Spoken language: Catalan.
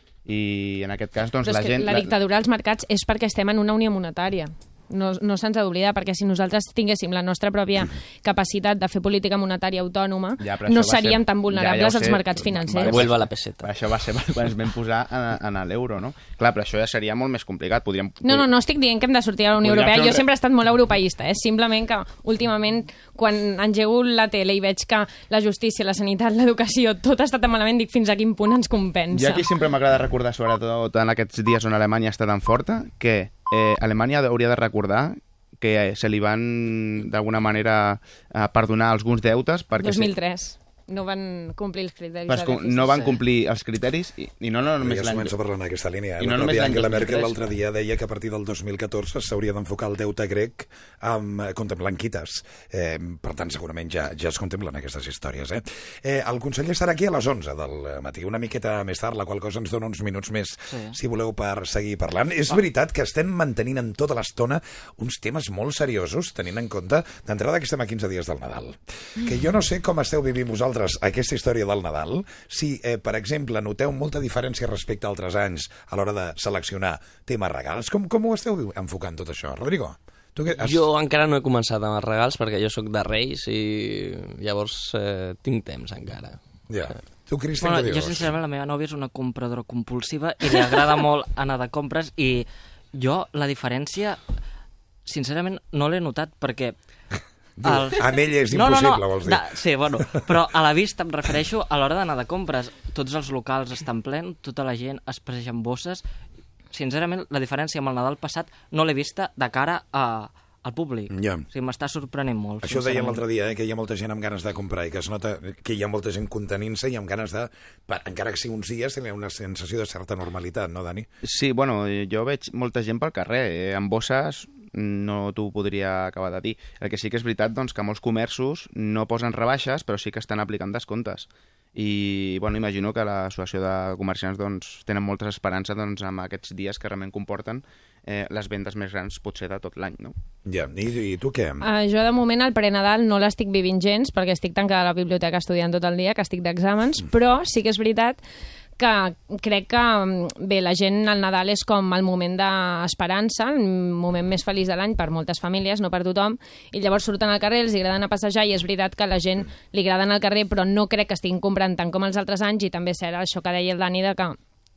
I en aquest cas, doncs, la gent... la dictadura dels mercats és perquè estem en una unió monetària. No, no se'ns ha d'oblidar, perquè si nosaltres tinguéssim la nostra pròpia capacitat de fer política monetària autònoma, Ja, no va seríem ser- tan ja, ja vulnerables ho als sé, mercats financers. vale. Vuelva a la peseta. Això va ser quan ens vam posar en, en l'euro, no? Clar, però això ja seria molt més complicat. Podríem... No, no, no estic dient que hem de sortir a la Unió Podríem Europea. Jo re- sempre he estat molt europeista, eh? simplement que últimament quan engego la tele i veig que la justícia, la sanitat, l'educació, tot està tan malament, dic fins a quin punt ens I compensa. aquí sempre m'agrada recordar, sobretot en aquests dies on Alemanya està tan forta, que eh, Alemanya hauria de recordar que se li van d'alguna manera eh, perdonar alguns deutes perquè... 2003. No van complir els criteris Vas, de com- no van complir els criteris i, i no, no només ja l'any... comença parlant en aquesta línia. Eh? I no La pròpia Angela 2003. Merkel l'altre dia deia que a partir del 2014 s'hauria d'enfocar el deute grec amb, eh, contemplant quites. Eh, per tant, segurament ja, ja es contemplen aquestes històries. Eh? Eh, el conseller estarà aquí a les 11 del matí, una miqueta més tard, la qual cosa ens dona uns minuts més, Sí. si voleu, per seguir parlant. És veritat que estem mantenint en tota l'estona uns temes molt seriosos, tenint en compte d'entrada que estem a 15 dies del Nadal. Que jo no sé com esteu vivint vosaltres aquesta història del Nadal, si, eh, per exemple, noteu molta diferència respecte a altres anys a l'hora de seleccionar temes regals. Com, com ho esteu enfocant tot això, Rodrigo? Tu que has... Jo encara no he començat amb els regals perquè jo sóc de Reis i llavors eh, tinc temps encara. Ja. Tu, Cristian, Bueno, què jo, dius? sincerament, la meva nòvia és una compradora compulsiva i li agrada molt anar de compres i jo la diferència, sincerament, no l'he notat perquè... Diu, amb ella és impossible, vols dir. De, sí, bueno, però a la vista em refereixo a l'hora d'anar de compres. Tots els locals estan plens, tota la gent es passeja amb bosses. Sincerament, la diferència amb el Nadal passat no l'he vista de cara a, al públic. Ja. O sigui, m'està sorprenent molt. Això sincerament. l'altre dia, eh, que hi ha molta gent amb ganes de comprar i que es nota que hi ha molta gent contenint-se i amb ganes de, per, encara que sigui uns dies, tenir una sensació de certa normalitat, no, Dani? Sí, bueno, jo veig molta gent pel carrer, eh? amb bosses no t'ho podria acabar de dir. El que sí que és veritat doncs, que molts comerços no posen rebaixes, però sí que estan aplicant descomptes. I bueno, imagino que l'associació de comerciants doncs, tenen moltes esperances doncs, amb aquests dies que realment comporten eh, les vendes més grans potser de tot l'any. No? Ja, i, i tu què? Uh, jo, de moment, el prenadal no l'estic vivint gens, perquè estic tancada a la biblioteca estudiant tot el dia, que estic d'exàmens, però sí que és veritat que crec que, mm, bé, la gent al Nadal és com el moment d'esperança, el moment més feliç de l'any per moltes famílies, no per tothom, i llavors surten al carrer, els agrada anar a passejar, i és veritat que a la gent li agrada anar al carrer, però no crec que estiguin comprant tant com els altres anys, i també serà això que deia el Dani, de que